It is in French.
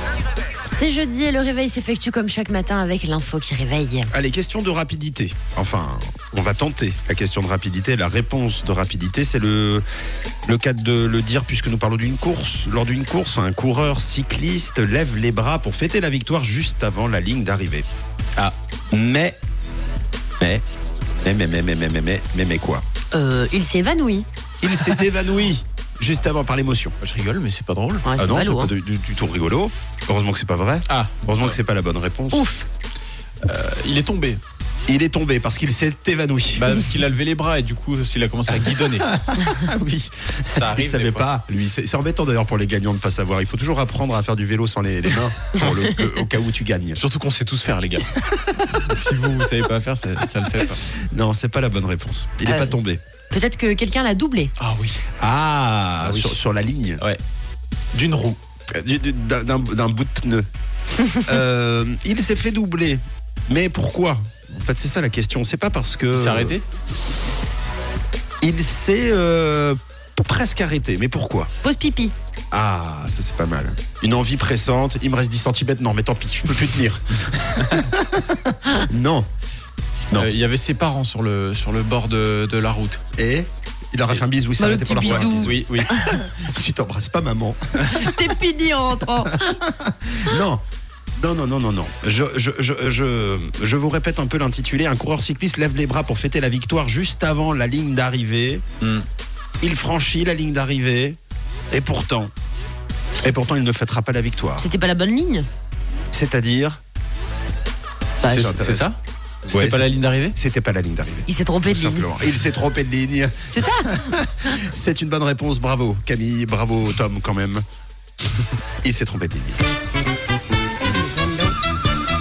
C'est jeudi et le réveil s'effectue comme chaque matin avec l'info qui réveille. Allez, question Ah, de rapidité. Enfin, on va tenter la question de rapidité. La réponse de rapidité, c'est le, le cas de le dire puisque nous parlons d'une course. Lors d'une course, un coureur cycliste lève les bras pour fêter la victoire juste avant la ligne d'arrivée. Ah, mais, mais, mais, mais, mais, mais, mais, mais, mais, mais, mais quoi Euh, il s'évanouit. Il s'est évanoui juste avant par l'émotion. Je rigole, mais c'est pas drôle. Ouais, c'est ah non, c'est ballot, pas hein. du, du- du tout rigolo. Heureusement que c'est pas vrai. Ah, Heureusement que c'est pas la bonne réponse. Ouf. euh, il est tombé. Il est tombé parce qu'il s'est évanoui. Bah, parce qu'il a levé les bras et du coup, il a commencé à guidonner. Ah oui. Ça Il arrive. savait des fois. pas, lui. C'est c'est embêtant d'ailleurs pour les gagnants de pas savoir. Il faut toujours apprendre à faire du vélo sans les, les mains, pour le- le- au cas où tu gagnes. Surtout qu'on sait tous faire, les gars. si vous, vous savez pas faire, ça, ça le fait pas. Non, c'est pas la bonne réponse. Il n'est Ah pas oui. tombé. Peut-être que quelqu'un l'a doublé. Ah oui. Ah, Ah oui. sur, sur la ligne. Ouais. D'une roue. Euh, du- du- D'un d'un- d'un bout de pneu. Euh, il s'est fait doubler. Mais pourquoi En fait, c'est ça la question. C'est pas parce que. Il s'est arrêté Il s'est euh, presque arrêté. Mais pourquoi Pause pipi. Ah, ça c'est pas mal. Une envie pressante, il me reste 10 cm, non mais tant pis, je peux plus tenir. non. Non. Euh, Il y avait ses parents sur le, sur le bord de, de la route. Et il aurait fait un bisou, il s'est Bah, le arrêté pour leur petit faire un bisou. bisou. Oui, oui. Si t'embrasses pas maman. T'es fini en rentrant. Non. Non, non, non, non, non. Je, je, je, je, je vous répète un peu l'intitulé. Un coureur cycliste lève les bras pour fêter la victoire juste avant la ligne d'arrivée. Hmm. Il franchit la ligne d'arrivée. Et pourtant. Et pourtant, il ne fêtera pas la victoire. C'était pas la bonne ligne C'est-à-dire. Bah, C'est je- ça. C'est ça C'était Ouais, pas la ligne d'arrivée C'était pas la ligne d'arrivée. Il s'est trompé de Tout ligne. simplement. Il s'est trompé de ligne. C'est ça C'est une bonne réponse. Bravo Camille, bravo Tom quand même. Il s'est trompé de ligne.